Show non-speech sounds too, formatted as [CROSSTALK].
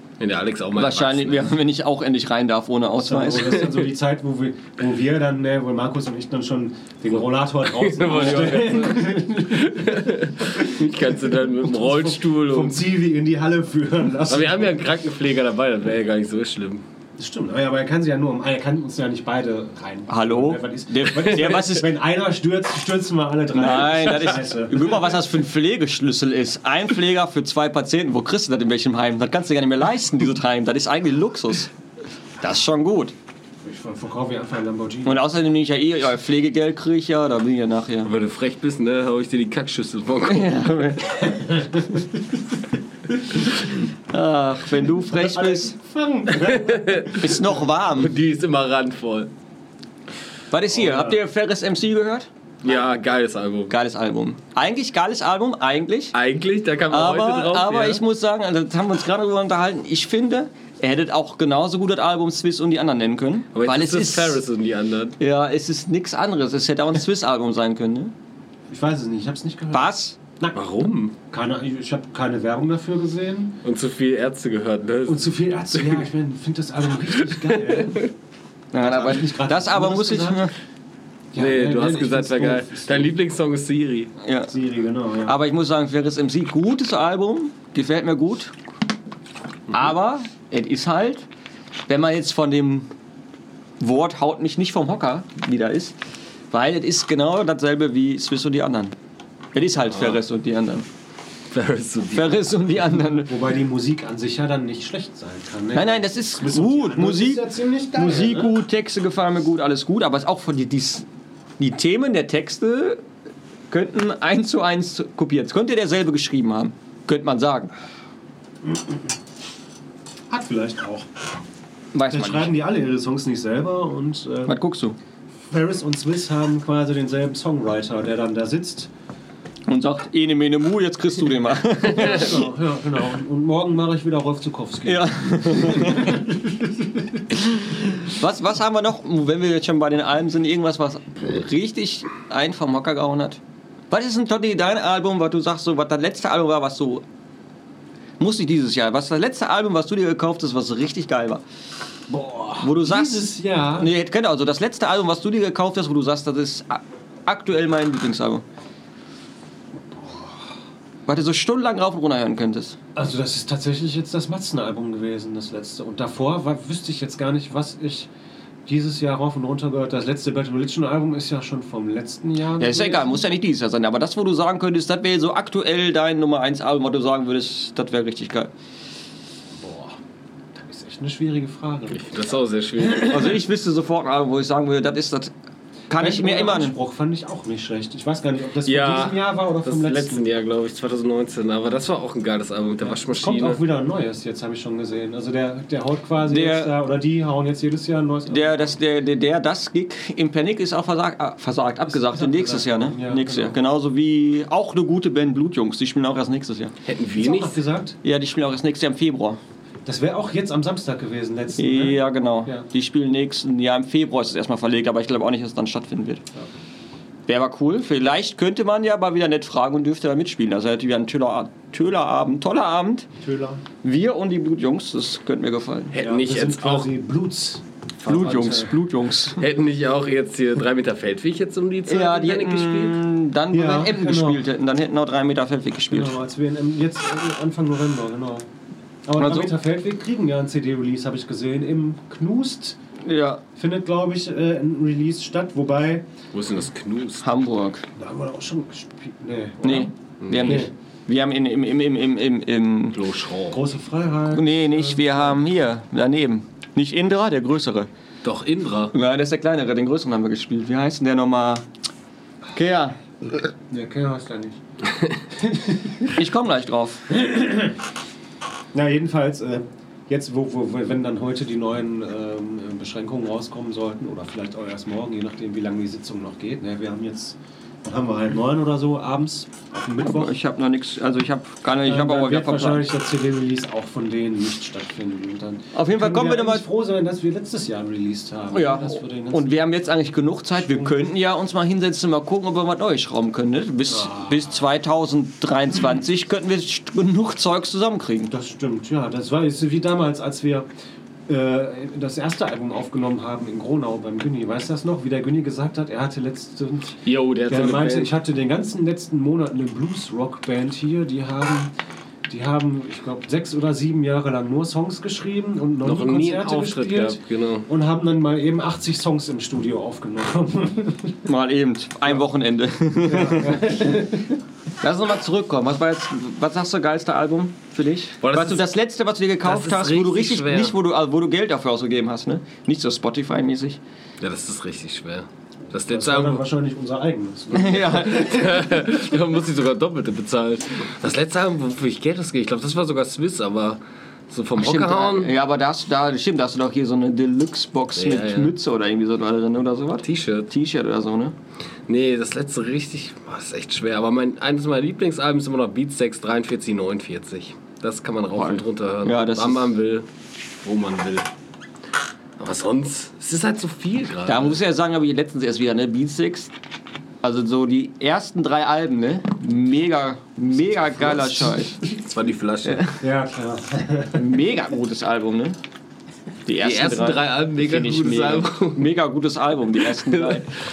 Wenn der Alex auch mal Wahrscheinlich, erwachsen ist. ja, wenn ich auch endlich rein darf ohne So, das Ausweis. ist dann so die Zeit, wo wir, wo wir dann, ne, wo Markus und ich dann schon den Rollator [LAUGHS] draußen Wollte ich auch aufstellen. Ich kannst du dann [LAUGHS] mit dem Rollstuhl vom und. Zivi in die Halle führen lassen. Aber wir haben ja einen Krankenpfleger dabei, das wäre ja gar nicht so schlimm. Das stimmt, aber aber er kann sie ja nur um, er kann uns ja nicht beide rein. Hallo? Was ist, Der- was ist, der- wenn, was ist- wenn einer stürzt, stürzen wir alle drei. Nein, das ist. Scheiße. Guck mal, was das für ein Pflegeschlüssel ist. Ein Pfleger für zwei Patienten. Wo kriegst du das in welchem Heim? Das kannst du gar nicht mehr leisten, dieses Heim. Das ist eigentlich Luxus. Das ist schon gut. Ich ver- verkaufe hier einfach einen Lamborghini. Und außerdem nehme ich ja eh euer Pflegegeld, kriege ich ja, da bin ich [LAUGHS] ja nachher. Wenn du frech bist, ne, hau ich dir die Kackschüssel vor. den Kopf. [LAUGHS] Ach, wenn du frech Alle bist, fangen. ist noch warm. Die ist immer randvoll. Was ist hier? Habt ihr Ferris MC gehört? Ja, geiles Album. Geiles Album. Eigentlich geiles Album, eigentlich. Eigentlich, da kann man heute Aber, drauf. aber ja. ich muss sagen, also, das haben wir uns gerade darüber unterhalten. Ich finde, ihr hättet auch genauso gut das Album Swiss und die anderen nennen können. aber weil jetzt es ist es Ferris und die anderen. Ja, es ist nichts anderes. Es hätte auch ein Swiss-Album sein können. Ne? Ich weiß es nicht, ich habe es nicht gehört. Was? Nein, Warum? keine, ich habe keine Werbung dafür gesehen. Und zu viel Ärzte gehört, ne? Und zu viel Ärzte. Ja, ich finde das Album richtig [LAUGHS] geil. Nein, hab aber ich nicht gerade das aber anderes muss ich. gesagt. Ja, nee, nein, du nein, hast ich gesagt, find's war geil. doof. Ist Dein doof. Lieblingssong ist Siri. Ja. Siri, genau. Ja. Aber ich muss sagen, Ferris MC, gutes Album, gefällt mir gut. Aber es ist halt, wenn man jetzt von dem Wort haut mich nicht vom Hocker wieder ist, weil es ist genau dasselbe wie Swiss und die anderen. Es ist Ah. halt Ferris und die anderen. Ferris und die Ferris und die anderen. Wobei die Musik an sich ja dann nicht schlecht sein kann. Ne? Nein, nein, das ist Bis auf die gut. anderen Musik, Ist ja ziemlich geil, Musik ne? gut, Texte gefallen mir gut, alles gut, aber es ist auch von die, die, die Themen der Texte könnten eins zu eins kopiert. Es könnte derselbe geschrieben haben, könnte man sagen. Hat vielleicht auch. Weiß Dann man schreiben nicht. die alle ihre Songs nicht selber und äh, Was guckst du? Ferris und Swiss haben quasi denselben Songwriter, der dann da sitzt. Und sagt, ene mene mu, jetzt kriegst du den mal. genau, ja, genau. Und morgen mache ich wieder Rolf Zukowski. ja. was, was haben wir noch, wenn wir jetzt schon bei den Alben sind, irgendwas, was richtig einen vom Hocker gehauen hat? Was ist denn, Totti, dein Album, was du sagst, so, was das letzte Album war, was so. Muss ich dieses Jahr. Was das letzte Album, was du dir gekauft hast, was richtig geil war? Boah. Wo du sagst. Dieses Jahr. Nee, genau, also das letzte Album, was du dir gekauft hast, wo du sagst, das ist a- aktuell mein Lieblingsalbum. Was du so stundenlang rauf und runter hören könntest. Also das ist tatsächlich jetzt das Matzen-Album gewesen, das letzte. Und davor war, wüsste ich jetzt gar nicht, was ich dieses Jahr rauf und runter gehört. Das letzte Bad Religion Album ist ja schon vom letzten Jahr. Ja, ist gewesen. ja egal, muss ja nicht dieses Jahr sein. Aber das, wo du sagen könntest, das wäre so aktuell dein Nummer 1 Album, was du sagen würdest, das wäre richtig geil. Boah, das ist echt eine schwierige Frage. Das ist auch sehr schwierig. Also ich wüsste sofort ein Album, wo ich sagen würde, das ist das. Kann ich mir immer. Spruch fand ich auch nicht schlecht. Ich weiß gar nicht, ob das von Ja, diesem Jahr war oder das vom letzten. letzten Jahr, glaube ich, 2019. Aber das war auch ein geiles Album mit der Kommt Waschmaschine. auch wieder ein neues, jetzt habe ich schon gesehen. Also der, der haut quasi Der- jetzt da, oder die hauen jetzt jedes Jahr ein neues. Der, das, der, der, der, das Gig im Panic ist auch versagt, ah, versagt abgesagt. abgesagt nächstes Jahr, ne? worden, ja, nächstes genau. Jahr. Genauso wie auch eine gute Band Blutjungs. Die spielen auch erst nächstes Jahr. Hätten Ist wir auch nicht. abgesagt. Ja, die spielen auch erst nächstes Jahr im Februar. Das wäre auch jetzt am Samstag gewesen, letzten. ne? Ja, genau. Ja. Die spielen nächsten Jahr im Februar ist es erstmal verlegt, aber ich glaube auch nicht, dass es dann stattfinden wird. Wäre aber cool. Vielleicht könnte man ja mal wieder nett fragen und dürfte da mitspielen. Also hätte wieder ein Töler, Tölerabend, toller Abend. Töler. Wir und die Blutjungs, das könnte mir gefallen. Hätten wir nicht sind jetzt auch. quasi Bluts. Blutjungs, Verwandte. Blutjungs. Hätten nicht auch jetzt hier 3 Meter Feldweg jetzt um die Zeit Ja, die mit hätten Panic gespielt? dann wo Ja, wir in Emden genau. gespielt hätten, dann hätten auch drei Meter Feldweg gespielt. Genau, als wir in, im- jetzt äh, Anfang November, genau. Aber also, Also- Peter Feldweg kriegen ja ein CD-Release, habe ich gesehen. Im Knust Ja, findet, glaube ich, äh, ein Release statt, wobei. Wo ist denn das Knus? Hamburg. Da haben wir doch auch schon gespielt. Nee. oder? Nee, wir haben Nee. nicht. Wir haben in, im, im, im, im, im, im Gloschrau. Große Freiheit. Nee, nicht, wir haben hier, daneben. Nicht Indra, der größere. Doch, Indra. Nein, das ist der kleinere, den größeren haben wir gespielt. Wie heißt denn der nochmal? Kea. Nee, kennen wir es da nicht. Ich komme gleich drauf. Na, jedenfalls, äh, jetzt, wo, wo, wo- wenn dann heute die neuen ähm, Beschränkungen rauskommen sollten, oder vielleicht auch erst morgen, je nachdem, wie lange die Sitzung noch geht. Ne, wir haben jetzt, wann haben wir halb neun oder so abends, auf dem Mittwoch. Ich habe noch nichts, also ich habe gar nicht, ich habe Dann aber wieder wird wahrscheinlich verplant. das CD-Release auch von denen nicht stattfinden. Und dann Auf jeden Fall können kommen wir nochmal- eigentlich froh sein, dass wir letztes Jahr released haben. Ja, dass wir den ganzen- und wir haben jetzt eigentlich genug Zeit. Wir könnten ja uns mal hinsetzen und mal gucken, ob wir was Neues schrauben können. Ne? Bis, Ah. bis 2023 könnten wir st- genug Zeug zusammenkriegen. das stimmt, ja. Das war jetzt wie damals, als wir äh, das erste Album aufgenommen haben in Gronau beim Günni. Weißt du das noch? Wie der Günni gesagt hat, er hatte letztens Jo, der hat Ja, so er eine meinte, Band. ich hatte den ganzen letzten Monat eine Blues-Rock-Band hier, die haben, die haben, ich glaube, sechs oder sieben Jahre lang nur Songs geschrieben und noch, Noch nie nie einen Konzerte Auftritt gespielt gehabt, genau. und haben dann mal eben 80 Songs im Studio [LAUGHS] aufgenommen. Mal eben, ein Wochenende. [LAUGHS] Lass uns mal zurückkommen. Was war jetzt, was sagst du, geilste Album für dich? Boah, das was du ist- das letzte, was du dir das gekauft ist hast, wo du richtig richtig, schwer. nicht wo du, also wo du Geld dafür ausgegeben hast, ne? Nicht [LAUGHS] so Spotify-mäßig. Ja, das ist richtig schwer. Das Das letzte war dann [LAUGHS] Album, wahrscheinlich unser eigenes. [LAUGHS] ne? ja. da muss ich sogar doppelte bezahlen. Das letzte Album, wofür ich Geld ausgebe, ich glaube, das war sogar Swiss, aber so vom Stimmt, äh, Hocker hauen, ja, aber da hast, du- da, stimmt, da hast du doch hier so eine Deluxe-Box Ja, mit ja. Mütze oder irgendwie so drin oder sowas. T-Shirt. T-Shirt oder so, ne? Nee, das letzte richtig, boah, das ist echt schwer. Aber mein, eines meiner Lieblingsalben ist immer noch Beatsex 43, 49. Das kann man rauf Voll. und runter hören. Ja, das wann ist- man will, wo man will. Aber sonst, es ist halt so viel gerade. Da muss ich ja sagen, habe ich letztens erst wieder, ne? Beatsticks. Also so die ersten drei Alben, ne? Mega, mega geiler Scheiß. Das war die Flasche. Ja, klar. Mega gutes Album, ne? Die Die ersten drei, Alben, mega Finde ich gutes mega. [LAUGHS] Album. Mega gutes Album, die ersten drei.